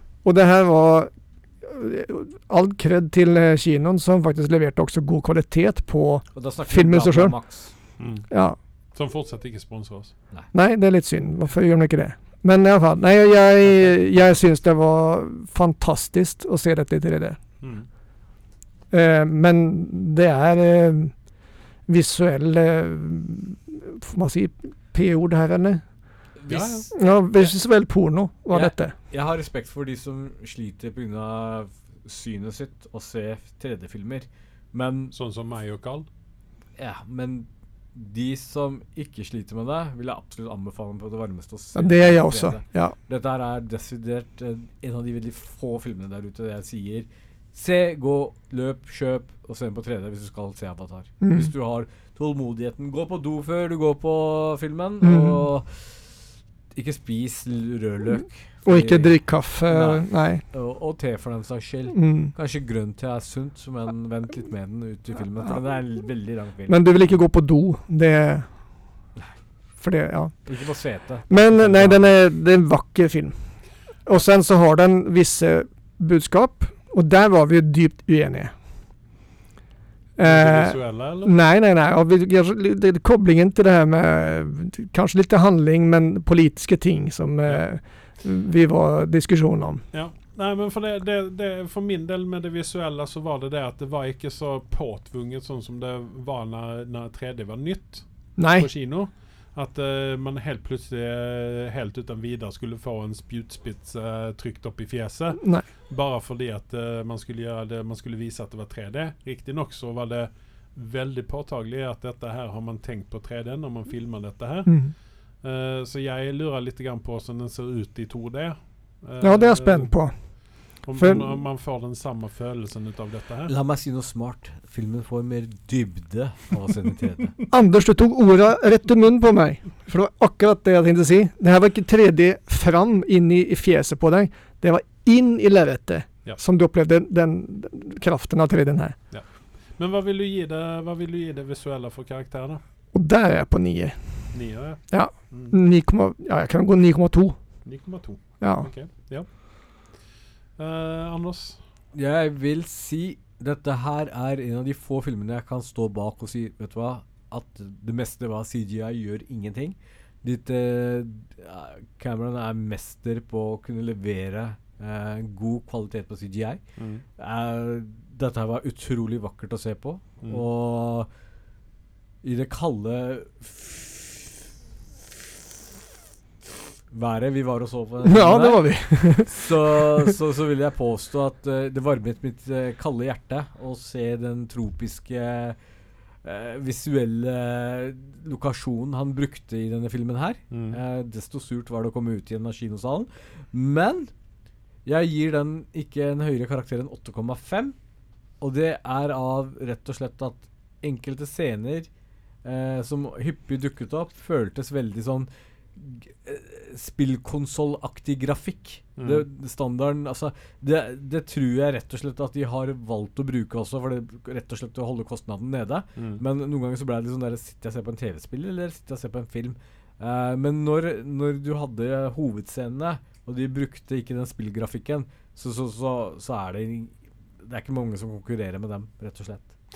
Och det här var eh, all cred till eh, kinon som faktiskt leverte också god kvalitet på, Og da snakker Filmregissør. Blabla Max. Mm. ja, Som fortsatt ikke sponser oss. nej det är lite synd, varför gör de inte det? Men i alla fall, nej jag, jag syns det var fantastiskt att se detta till det där. Mm. Eh, men det är eh, visuell, eh, får man säga p-ord här eller? Hvis Ja, visuell porno var Ja. detta. Jeg har respekt for de som sliter pga. synet sitt å se 3D-filmer. Men, Sånn som meg og Carl. ja, men de som ikke sliter med det, vil jeg absolutt anbefale på det varmeste å se. Det är jag 3D. också. Ja. Dette her er desidert eh, en av de veldig få filmene der ute der jeg sier Se, gå, løp, kjøp og se den på 3D hvis du skal se Avatar. Mm. Hvis du har tålmodigheten. Gå på do før du går på filmen, Mm. og ikke spis l- rødløk. Och fordi- inte drick kaffe, Nej. nej. og, og te, for den saks skyld. Mm. Kanskje grønn te er sunt, men vent litt med den ut i filmen. For det er en veldig lang film. Men du vill inte gå på do. Det... För det, ja. ikke på sete. Men nej, den är, det är en vacker film. Och sen så har den vissa budskap. Och där var vi ju dypt oeniga. det Eh, visuelle, eller? nej, nej, nej. Och vi, kanske li- det, kopplingen till det här med eh, kanske lite handling men politiska ting som eh, vi var diskussion om. Ja. Nei, men for, det, det, det, for min del med det visuelle så var det det at det var ikke så påtvunget sånn som det var når, når 3D var nytt Nej, på kino. At eh, man helt plutselig, eh, helt uten videre, skulle få en spjutspiss eh, trykt opp i fjeset. nej. Bare fordi at eh, man, skulle gjøre det, man skulle vise at det var 3D. Riktignok så var det veldig påtagelig at dette her har man tenkt på 3D når man filmer dette her. Mm. Eh, så jeg lurer litt grann på hvordan den ser ut i 2D. Eh, Ja, det är jag spänd på. Om, For- om, om man får den samme følelsen ut av dette her. La meg si noe smart. Filmen får mer dybde av å se den i 3D. Anders, du tok orda rett i munnen på meg. For det var akkurat det jeg tenkte å si. Det her var ikke 3D fram inn i, i fjeset på deg. Det var inn i lerretet Ja. som du opplevde den, den kraften av 3D-en her. Men hva vil du gi det, hva vil du gi det visuelle for karakter, da? Og der er jeg på 9. Nier? Ja. Mm, 9, ja, jeg kan gå 9,2. 9,2. Ja. OK. Ja. Eh, Anders? Jeg vil si dette her er en av de få filmene jeg kan stå bak og si Vet du hva? At det meste var CGI, gjør ingenting. Ditt eh, Cameron er mester på å kunne levere eh, god kvalitet på CGI. Eh, dette her var utrolig vakkert å se på. Mm. Og i det kalde været vi var og så Mm. på den ja, filmen det her, var vi. så, så, så vil jeg påstå at eh, det varmet mitt eh, kalde hjerte å se den tropiske eh, visuelle lokasjonen han brukte i denne filmen her. Mm. Eh, desto surt var det å komme ut igjen av kinosalen. Men jeg gir den ikke en høyere karakter enn 8,5. Og det er av rett og slett at enkelte scener eh, som hyppig dukket opp, føltes veldig sånn g- eh, spillkonsollaktig grafikk. Mm. Det, standarden Altså, det, det tror jeg rett og slett at de har valgt å bruke også, for det rett og slett å holde kostnaden nede. Mm. Men noen ganger så ble det litt sånn der Sitter jeg og ser på en TV-spill, eller sitter jeg og ser på en film? Eh, men når, når du hadde hovedscenene, og de brukte ikke den spillgrafikken, så, så, så, så er det Det er ikke mange som konkurrerer med dem, rett og slett.